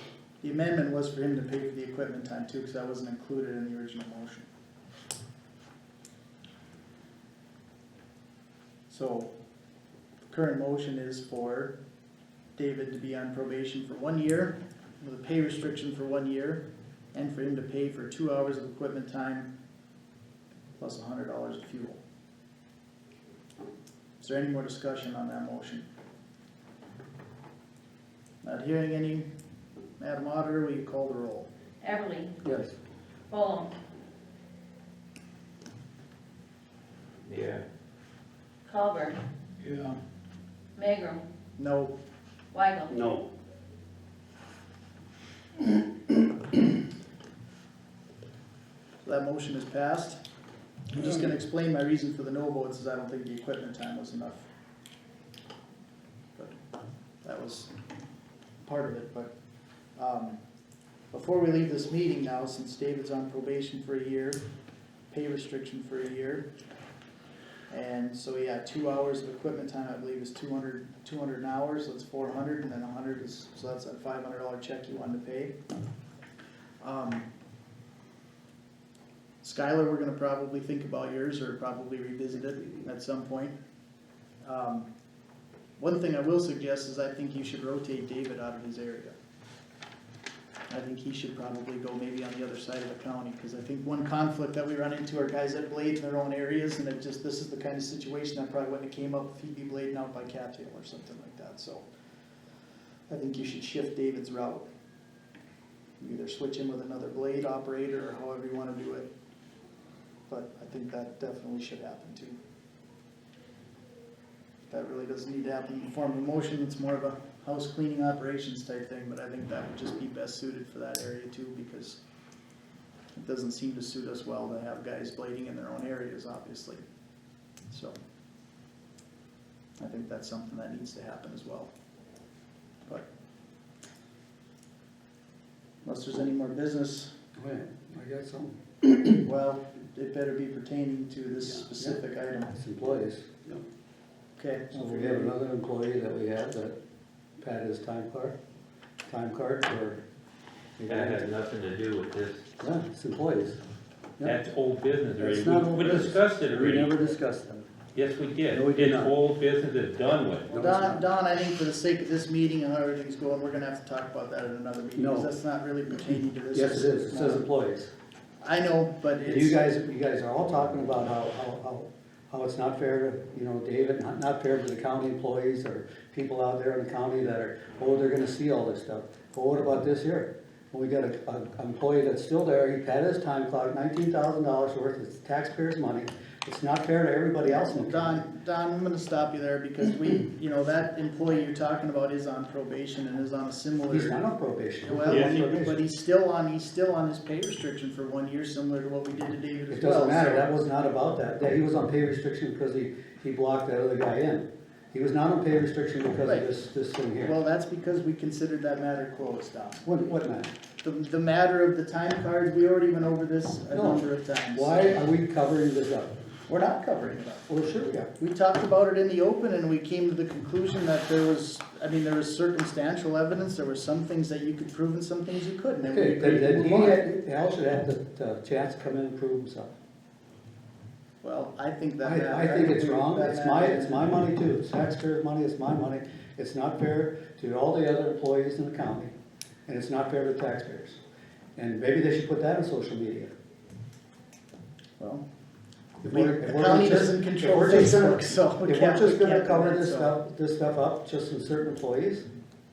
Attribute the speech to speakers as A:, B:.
A: the amendment was for him to pay for the equipment time too, cause that wasn't included in the original motion. So, the current motion is for David to be on probation for one year, with a pay restriction for one year, and for him to pay for two hours of equipment time plus hundred dollars of fuel. Is there any more discussion on that motion? Not hearing any. Madam Auditor, will you call the roll?
B: Everly,
C: Yes.
B: Holm,
C: Yeah.
B: Culver,
C: Yeah.
B: Magrum,
A: No,
B: Weigel.
C: No.
A: that motion is passed. I'm just gonna explain my reason for the no votes is I don't think the equipment time was enough. But That was part of it, but, um, before we leave this meeting now, since David's on probation for a year, pay restriction for a year. And so, yeah, two hours of equipment time, I believe, is 200 200 an hour, so it's four hundred, and then hundred is, so that's that five hundred dollar check you wanted to pay. Um, Skylar, we're gonna probably think about yours or probably revisit it at some point. Um, One thing I will suggest is I think you should rotate David out of his area. I think he should probably go maybe on the other side of the county, cause I think one conflict that we run into are guys that blade in their own areas and it just, this is the kind of situation that probably wouldn't have came up if he'd be blading out by cattail or something like that, so. I think you should shift David's route. Either switch him with another blade operator or however you wanna do it. But I think that definitely should happen too. That really doesn't need to happen in the form of a motion, it's more of a house cleaning operations type thing, but I think that would just be best suited for that area too, because it doesn't seem to suit us well to have guys blading in their own areas, obviously, so. I think that's something that needs to happen as well, but. Unless there's any more business,
C: Go ahead. I got some.
A: well, it better be pertaining to this specific item.
C: It's employees.
A: Okay,
C: So we have another employee that we have that Pat is time card, time card for.
D: That
C: Yeah,
D: has nothing to do with this,
C: it's employees. Yeah.
D: that's old business already,
C: That's not
D: We-
C: old
D: we
C: business.
D: discussed it
C: We
D: already,
C: never discussed them.
D: yes, we did,
C: No, we did
D: it's
C: not.
D: old business, it's done with.
C: No,
A: well,
C: it's
A: Don,
C: not.
A: Don, I think for the sake of this meeting and how everything's going, we're gonna have to talk about that at another meeting, because
C: No.
A: that's not really pertaining to this.
C: Yes, it is. It says employees.
A: I know, but
C: You
A: it's,
C: guys, you guys are all talking about how, how, how, how it's not fair to, you know, David, not, not fair to the county employees or people out there in the county that are, oh, they're gonna see all this stuff. Well, what about this here? Well, we got a, a employee that's still there, he had his time clock, nineteen thousand dollars worth, it's taxpayers' money. It's not fair to everybody else in the county.
A: Don, Don, I'm gonna stop you there, because we, you know, that employee you're talking about is on probation and is on a similar.
C: He's not on probation.
A: Well,
C: He's not on
A: he- but
C: probation.
A: he's still on, he's still on his pay restriction for one year, similar to what we did to David as
C: It
A: well.
C: doesn't matter,
A: so-
C: that was not about that, that, he was on pay restriction because he, he blocked that other guy in. He was not on pay restriction because of
A: Right.
C: this, this thing here.
A: Well, that's because we considered that matter closed, Don.
C: What, what matter?
A: The, the matter of the time cards, we already went over this a
C: No.
A: number of times.
C: Why are we covering this up?
A: We're not covering it up.
C: Well, sure we are.
A: We talked about it in the open and we came to the conclusion that there was, I mean, there was circumstantial evidence, there were some things that you could prove and some things you couldn't. and we
C: Okay,
A: agreed
C: then,
A: to move
C: then he
A: on.
C: had, Al should have the, the chance to come in and prove himself.
A: Well, I think that.
C: I, I
A: matter-
C: think it's
A: that
C: wrong,
A: matter-
C: it's my, it's my money too, it's taxpayers' money, it's my money. It's not fair to all the other employees in the county, and it's not fair to taxpayers. And maybe they should put that on social media.
A: Well,
C: If
A: we-
C: we're- if
A: the
C: we're
A: county
C: just-
A: doesn't
C: if
A: control
C: we're just gonna-
A: Facebook, so we
C: If
A: can't-
C: we're
A: we
C: just gonna
A: can't
C: cover
A: do
C: this
A: that, so-
C: stuff, this stuff up, just in certain employees,